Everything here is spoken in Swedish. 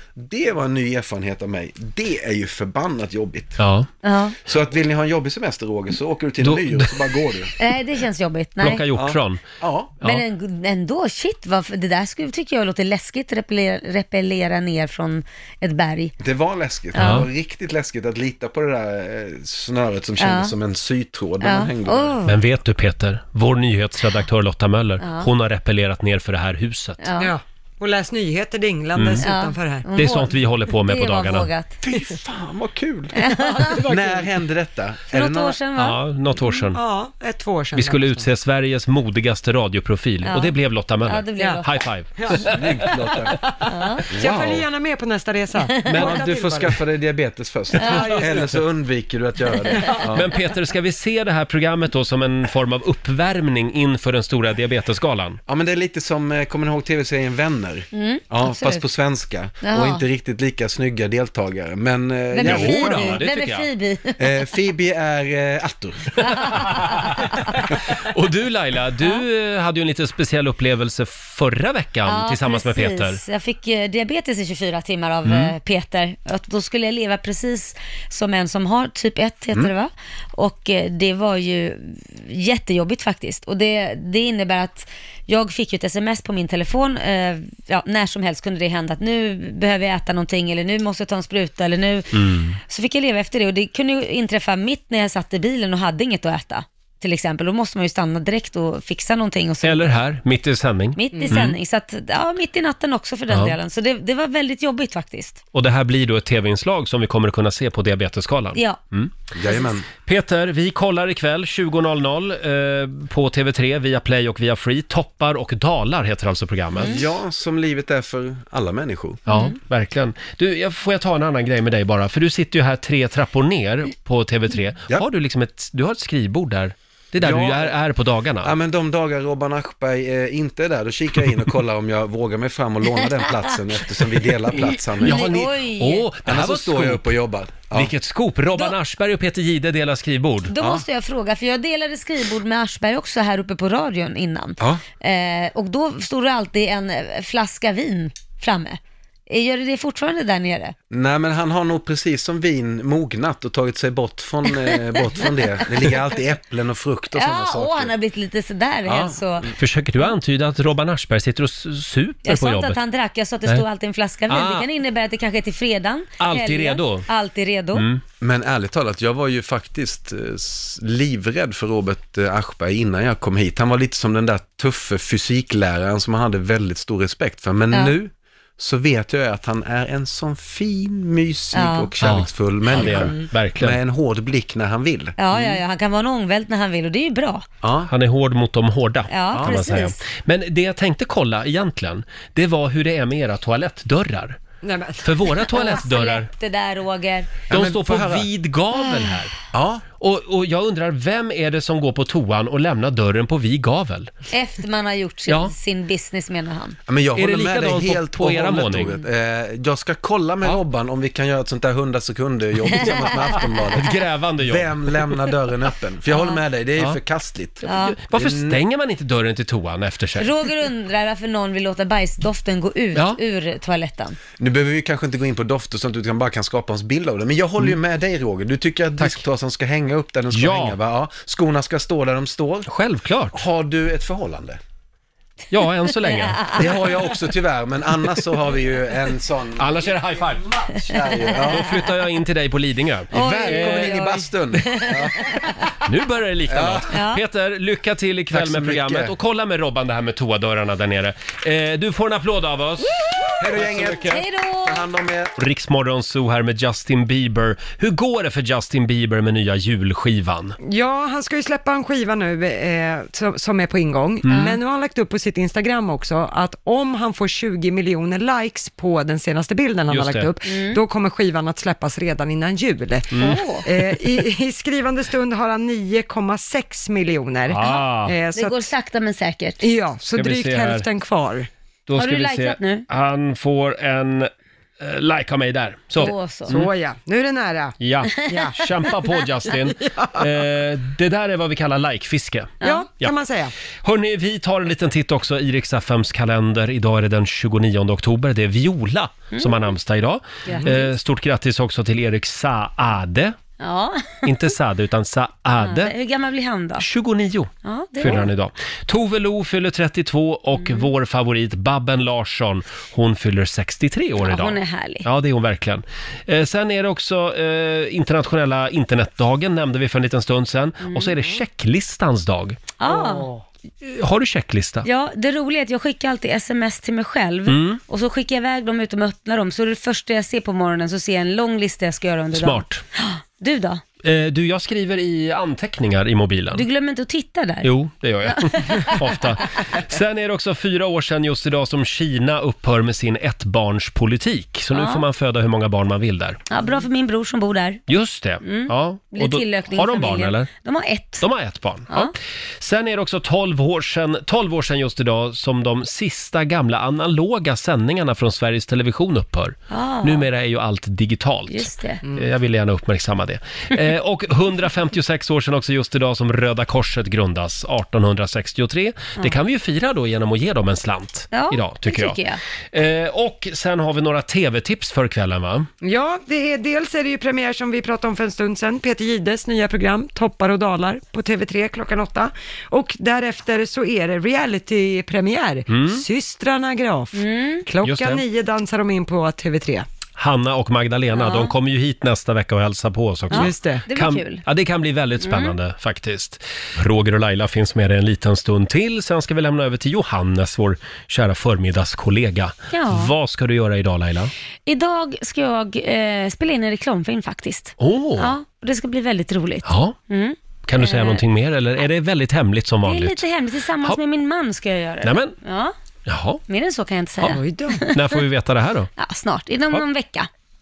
Det var en ny erfarenhet av mig. Det är ju förbannat jobbigt. Ja, ja. Så att vill ni ha en jobbig semester Roger så åker du till Då- en myr och så bara går du. Nej, det känns jobbigt. Nej. plocka hjortron. Ja, Ja. Men en- ändå, shit, vad, det där skulle, tycker jag låter läskigt, repellera, repellera ner från ett berg. det var läskigt. Ja. Det var riktigt läskigt att lita på det där eh, snöret som kändes Ja. som en sytråd när Ja. man hängde där. Oh. Men vet du Peter, vår nyhetsredaktör Lotta Möller, hon har repellerat ner för det här huset. Ja. Ja. Och läs nyheter Mm. dinglandes Ja. utanför här. Hon Det är våg- sånt vi håller på med på Det var dagarna. vågat. Fy fan vad kul! När hände detta? För Är det något några- år sedan va? Ja, något år sedan. Ja, ett två år sedan. Vi skulle utse Sveriges modigaste radioprofil Ja. och det blev Lotta Möller. Ja, det blev Ja. Lotta. High five! Snyggt Lotta. Så jag Wow. följer gärna med på nästa resa. Men du får skaffa dig diabetes först. Eller så undviker du att göra det. Ja. Men Peter, ska vi se det här programmet då som en form av uppvärmning inför den stora diabetesgalan? Ja men det är lite som, eh, kommer ni ihåg tv-serien Vänner? ja, Mm, absolut. fast på svenska. Jaha. Och inte riktigt lika snygga deltagare. Men, eh, Vem är Jo, jävligt bra. då, det Phoebe? Vem tycker är jag. Phoebe? Eh, Phoebe är eh, Arthur. Och du Laila, du eh, hade ju en lite speciell upplevelse förra veckan tillsammans med precis. Peter. Mm. Jag fick eh, diabetes i 24 timmar av eh, Peter. Att då skulle jag leva precis som en som har typ 1, heter Mm. det va? Och eh, det var ju jättejobbigt faktiskt. Och det, det innebär att jag fick ju ett sms på min telefon, eh, ja, när som helst kunde det hända att nu behöver jag äta någonting eller nu måste jag ta en spruta eller nu. Mm. Så fick jag leva efter det och det kunde ju inträffa mitt när jag satt i bilen och hade inget att äta. Till exempel, då måste man ju stanna direkt och fixa någonting och så Eller här, mitt i sändning. mitt i sändning, så att, ja, mitt i natten också för den Mm. Ja. delen. Så det, det var väldigt jobbigt faktiskt. Och det här blir då ett tv-inslag som vi kommer att kunna se på diabetesgalan. Ja, Jajamän. Peter, vi kollar ikväll 20.00 eh, på TV3 via Play och via Free. Toppar och dalar heter alltså programmet. Ja, som livet är för alla människor. Ja, Mm. verkligen. Du, jag, får jag ta en annan grej med dig bara? För du sitter ju här tre trappor ner på TV3. Ja. Har du liksom ett, du har ett skrivbord där? Det är där Ja. du är, är på dagarna. Ja men de dagar Robban Aschberg eh, inte är där, då kikar jag in och kollar om jag vågar mig fram och låna den platsen eftersom vi delar plats han och jag. har Oj. Åh, det här Annars var så ett står jag scoop. upp och jobbar. Ja. Vilket scoop! Robban Då- Aschberg och Peter Jihde delar skrivbord. då måste jag fråga, för jag delade skrivbord med Aschberg också här uppe på radion innan. Ja. Eh, och då stod det alltid en eh, flaska vin framme. Eh, Gör det det fortfarande där nere? Nej men han har nog precis som vin mognat och tagit sig bort från, eh, bort från det. Det ligger alltid äpplen och frukt och sådana Ja, och saker. han har blivit lite sådär Ja. hälso... Försöker du antyda att Robban Aschberg sitter och s- super Jag på sa inte jobbet? att han drack, jag sa att det Nej. stod alltid en flaska vin. Ah. Det kan innebära att det kanske är till fredagen. Alltid helgen. redo. Mm. Alltid redo. Men ärligt talat, jag var ju faktiskt eh, s- livrädd för Robert eh, Aschberg innan jag kom hit. Han var lite som den där tuffe fysikläraren som man hade väldigt stor respekt för. Men Ja. nu så vet jag att han är en sån fin, mysig Ja. och kärleksfull Ja, det är människa. han. Verkligen. Med en hård blick när han vill. Ja, Mm. ja, ja, han kan vara en ångvält när han vill och det är ju bra. Ja. Han är hård mot de hårda, Ja, kan man precis. säga. Men det jag tänkte kolla egentligen, det var hur det är med era toalettdörrar. Nej, men. För våra toalettdörrar, Släpp det där Roger. de Ja, men står få på höra. vid gavel här. ja. Och, och jag undrar, vem är det som går på toan och lämnar dörren på vid gavel? Efter man har gjort sin, Ja. sin business menar han. Ja, Men jag Är håller det med dig likadant på- helt på och era hållet, våning? Robert. Eh, Jag ska kolla med Ja. Robban om vi kan göra ett sånt där 100 sekunder jobb tillsammans med Aftonbladet. Ett grävande jobb. Vem lämnar dörren öppen? För jag håller med dig, det är ju Ja. förkastligt. Varför stänger man inte dörren till toan efter sig? Roger undrar varför någon vill låta bajsdoften gå ut Ja. ur toaletten. Nu behöver vi kanske inte gå in på doft och sånt, utan bara kan skapa oss bild av det. Men jag håller ju med dig Roger, du tycker att disktrasan ska hänga upp där den ska Ja. hänga va? Ja. Skorna ska stå där de står. Självklart. Har du ett förhållande? Ja, än så länge. Det har jag också tyvärr, men annars så har vi ju en sån... Annars är det high five. Ja. Då flyttar jag in till dig på Lidingö. Välkommen in i bastun! Nu börjar det likna något. Peter, lycka till Tack ikväll så med mycket. programmet och kolla med Robban det här med toadörrarna där nere. Eh, du får en applåd av oss. Hej då gänget! Hej då! Ta hand om er! Riksmorgon Zoo här med Justin Bieber. Hur går det för Justin Bieber med nya julskivan? Ja, han ska ju släppa en skiva nu eh, som, som är på ingång, Mm. men nu har han lagt upp på sitt Instagram också att om han får 20 miljoner likes på den senaste bilden han Just har lagt det. Mm. upp, Mm. då kommer skivan att släppas redan innan jul. Eh, i, I skrivande stund har han 9,6 miljoner. Ah. Eh, Det så går att, sakta men säkert. ja, Ska så vi se drygt här. Mm. hälften kvar. Då Har ska du vi likat se. nu? Han får en eh, like av mig där. Så. Då så. Så ja, nu är det nära. Ja, kämpa på Justin. Eh, det där är vad vi kallar likefiske. Ja, Ja. kan man säga. Hörni, vi tar en liten titt också i Rix FMs kalender. Idag är det den 29 oktober. Det är Viola som har namnsdag idag. Mm. Grattis. Eh, stort grattis också till Erik Saade. Ja. Inte Saade, utan Saade. Hur gammal blir han då? 29 Ja, det Mm. fyller han är idag. Tove Lo fyller 32 och vår favorit Babben Larsson, hon fyller 63 år Ja, idag. hon är härlig. Ja, det är hon verkligen. Eh, sen är det också eh, Mm. internationella internetdagen, nämnde vi för en liten stund sedan. Och så är det checklistans dag. Ja. har du checklista? Ja, det roliga är att jag skickar alltid sms till mig själv Mm. och så skickar jag iväg dem utan att öppna dem. Så det första jag ser på morgonen så ser jag en lång lista jag ska göra under dagen. Smart. Du då? Eh, du, jag skriver i anteckningar i mobilen. Du glömmer inte att titta där? Jo, det gör jag. Ofta. Sen är det också fyra år sedan just idag som Kina upphör med sin ettbarnspolitik. Så nu Ja. får man föda hur många barn man vill där. Ja, bra för min bror som bor där. Just det. Ja. Mm. Blir Och då- tillökning i har de barn familjen. eller? De har ett. De har ett barn. Ja. Ja. Sen är det också 12 år, sedan, 12 år sedan just idag som de sista gamla analoga sändningarna från Sveriges Television upphör. Ah. Numera är ju allt digitalt. Just det. Mm. Eh, Jag ville gärna uppmärksamma det. Eh, och 156 år sedan också just idag som Röda Korset grundas, 1863. Det kan vi ju fira då genom att ge dem en slant Ja, idag, det tycker jag. tycker Eh, och sen har vi några tv-tips för kvällen, va? Ja, det är, dels är det ju premiär som vi pratade om för en stund sedan, Peter Gides nya program Toppar och dalar på TV3 klockan åtta. Och därefter så är det realitypremiär, Systrarna Graf. Mm. Just det. Klockan nio dansar de in på TV3. Hanna och Magdalena, de kommer ju hit nästa vecka och hälsar på oss också. Ja, Just det. det blir kan, kul. Mm. Ja, det kan bli väldigt spännande faktiskt. Roger och Laila finns med dig en liten stund till. Sen ska vi lämna över till Johannes, vår kära förmiddagskollega. Ja. Vad ska du göra idag Laila? Idag ska jag eh, spela in en reklamfilm faktiskt. Åh! Ja, och det ska bli väldigt roligt. Ja. Mm. Kan du säga någonting mer eller är det väldigt hemligt som Det är vanligt? lite hemligt. Tillsammans Ha- med min man ska jag göra det. Nej, men. Ja, Jaha. mer än så kan jag inte säga. Oj då. När får vi veta det här då? Ja, snart. Inom Ja. någon vecka.